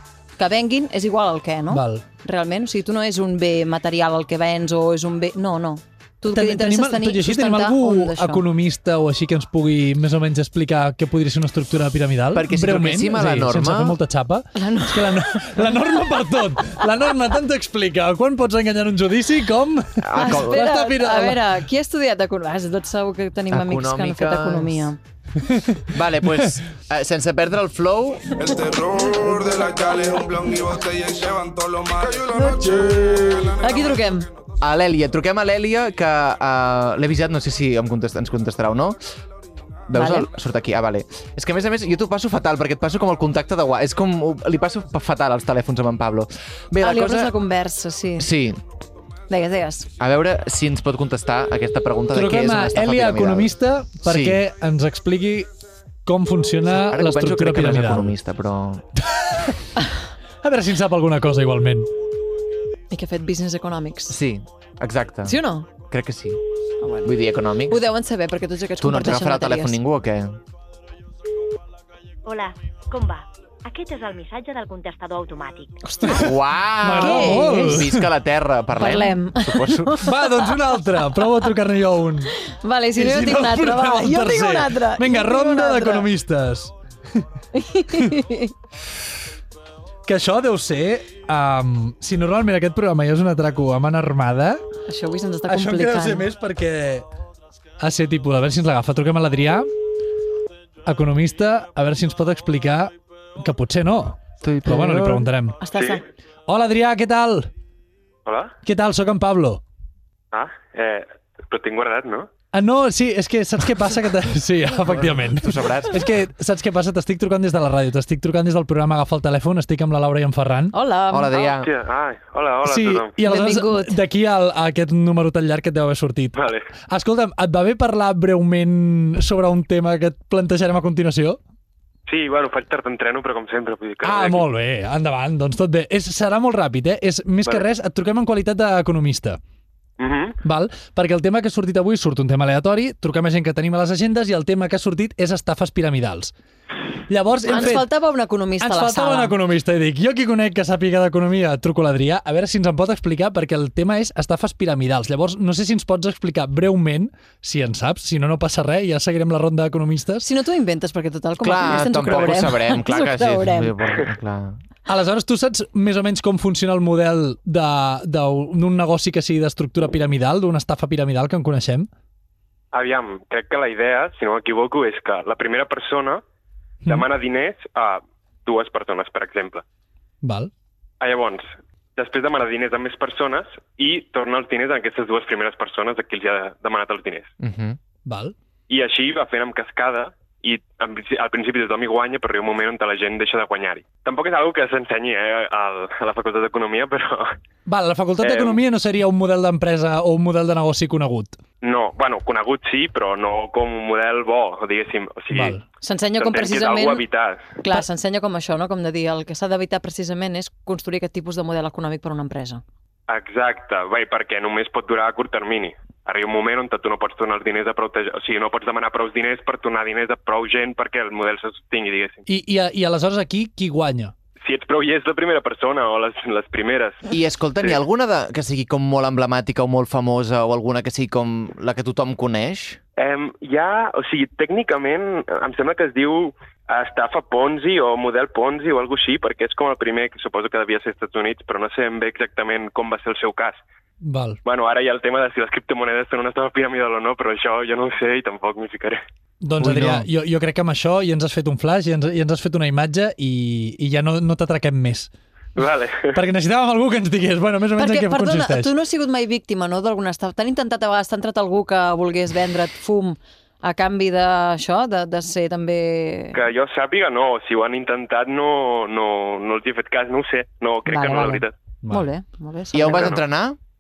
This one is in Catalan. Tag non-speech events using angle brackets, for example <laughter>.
que venguin és igual el què, no? Val. Realment, o sigui, tu no és un bé material el que vens o és un bé... No, no. Tu el que Ten- t'interessa és tenir, tot i així, tenim sustentar algú un d'això. economista o així que ens pugui més o menys explicar què podria ser una estructura piramidal? Perquè si Breument, truquéssim a és la dir, Sense norma- fer molta xapa. La norma... És que la, no- <laughs> la norma per tot. La norma tant t'explica quan pots enganyar un judici com... Ah, com- Espera, L'està pirant. a veure, qui ha estudiat economia? Tot segur que tenim amics que han fet Econòmiques. economia. Vale, pues, eh, sense perdre el flow, El terror de la calle es un blon y botella y llevan todo lo mal. Cayó la noche. la nena Aquí truquem. a l'Èlia. Truquem a l'Èlia, que eh, l'he avisat, no sé si em contest ens contestarà o no. Veus? Vale. Vale. Surt aquí. Ah, vale. És que, a més a més, jo t'ho passo fatal, perquè et passo com el contacte de... wa- És com... Li passo fatal els telèfons amb en Pablo. Bé, Ah, la li obres cosa... la conversa, sí. Sí, Deies, deies. a veure si ens pot contestar aquesta pregunta de què Truquem és a una estafa Elia piramidal. Economista perquè ens expliqui com funciona Ara que ho penso, l'estructura crec que no és piramidal. economista, però... A veure si en sap alguna cosa igualment. I que ha fet business economics. Sí, exacte. Sí o no? Ah, Crec que sí. Vull dir, econòmic. Ho deuen saber, perquè tots aquests Tu no ens comparteixen agafarà el matèries. telèfon ningú o què? <laughs> Hola, com va? Aquest és el missatge del contestador automàtic. Uau! Què és? Visca la Terra, parlem. Parlem. <laughs> Suposo. Va, doncs un altre. Prova a trucar-ne jo un. Vale, si no, jo tinc un altre. portava Va, el jo tinc tercer. un altre. Jo tinc Vinga, un ronda altre. d'economistes. que això deu ser... Um, si normalment aquest programa ja és un atraco a man armada, Això avui se'ns està això complicant. encara deu ser més perquè... Ha ser tipus, a veure si ens l'agafa. Truquem a l'Adrià, economista, a veure si ens pot explicar que potser no. Però bueno, li preguntarem. Està, Sí. està. Hola, Adrià, què tal? Hola? Què tal? Sóc en Pablo. Ah, eh, però tinc guardat, no? Ah, no, sí, és que saps què passa? Que te- <laughs> sí, efectivament. Tu <laughs> sabràs. És que Eh, saps què passa? T'estic trucant des de la ràdio, t'estic trucant des del programa Agafa el telèfon, estic amb la Laura i en Ferran. Hola. Ah, Hola, Adrià. Hòstia, ai, hola, hola Ah. sí, a tothom. i aleshores Benvingut. d'aquí al, a aquest número tan llarg que et deu haver sortit. Vale. Escolta'm, et va bé parlar breument sobre un tema que et plantejarem a continuació? Sí, bueno, faig tard entreno, però com sempre. Vull dir que Ah, molt bé, endavant, doncs tot bé. És, serà molt ràpid, eh? És, més que Vale. res, et truquem en qualitat d'economista. Mm -hmm. Val? Perquè el tema que ha sortit avui surt un tema aleatori, truquem a gent que tenim a les agendes i el tema que ha sortit és estafes piramidals. Llavors hem Ens fet... faltava un economista Ens a la faltava sala. un economista i dic, jo qui conec que sàpiga d'economia, truco a l'Adrià, a veure si ens en pot explicar, perquè el tema és estafes piramidals. Llavors, no sé si ens pots explicar breument, si en saps, si no, no passa res, ja seguirem la ronda d'economistes. Si no t'ho inventes, perquè total, com a Clar, economista ens ho tampoc ho creurem. sabrem. Clar Ens que ho sí. creurem. Vull dir, Clar. Aleshores, tu saps més o menys com funciona el model de- de- d'un negoci que sigui d'estructura piramidal, d'una estafa piramidal que en coneixem? Aviam, crec que la idea, si no m'equivoco, és que la primera persona Mm. demana diners a dues persones, per exemple. Val. Ah, llavors, després demana diners a més persones i torna els diners a aquestes dues primeres persones a qui els ha demanat els diners. Mhm. Val. I així va fent amb cascada i en, princi- al principi tothom hi guanya, però hi ha un moment on la gent deixa de guanyar-hi. Tampoc és una que s'ensenyi eh, al- a la Facultat d'Economia, <laughs> però Val, la Facultat Eh, d'Economia no seria un model d'empresa o un model de negoci conegut. no, bueno, conegut sí, però no com un model bo, diguéssim. O sigui, Val. S'ensenya com s'entén que és algú a precisament... evitar. Clar, s'ensenya com això, no? Com de dir, el que s'ha d'evitar precisament és construir aquest tipus de model econòmic per a una empresa. Exacte, bé, perquè només pot durar a curt termini. Arriba un moment on tu no pots tornar els diners a prou... te- O sigui, no pots demanar prous diners per tornar diners a prou gent perquè el model se sostingui, diguéssim. I, i, a- i aleshores aquí, qui guanya? Si ets prou i ets la primera persona o les, les primeres, I escolta, n'hi ha Sí. alguna de, que sigui com molt emblemàtica o molt famosa o alguna que sigui com la que tothom coneix? Um, hi ha, o sigui, tècnicament, em sembla que es diu estafa Ponzi o model Ponzi o alguna així, perquè és com el primer que suposo que devia ser als Estats Units, però no sé ben bé exactament com va ser el seu cas. Val. Bueno, ara hi ha el tema de si les criptomonedes són una estafa piramidal o no, però això jo no ho sé i tampoc m'hi ficaré. <laughs> Doncs, Ui, Ui, Adrià, no. no. jo, jo crec que amb això ja ens has fet un flash, ja ens, ja ens has fet una imatge i, i ja no, no t'atraquem més. Vale. Perquè necessitàvem algú que ens digués, bueno, més o menys Perquè, en què perdona, consisteix. tu no has sigut mai víctima, no?, d'alguna estafa. T'han intentat a vegades, t'ha entrat algú que volgués vendre't fum a canvi d'això, de, de ser també... Que jo sàpiga, no, si ho han intentat no, no, no els hi he fet cas, no ho sé. No, crec Vale, que no, vale. la veritat. Molt bé, molt bé. I on vas no. entrenar?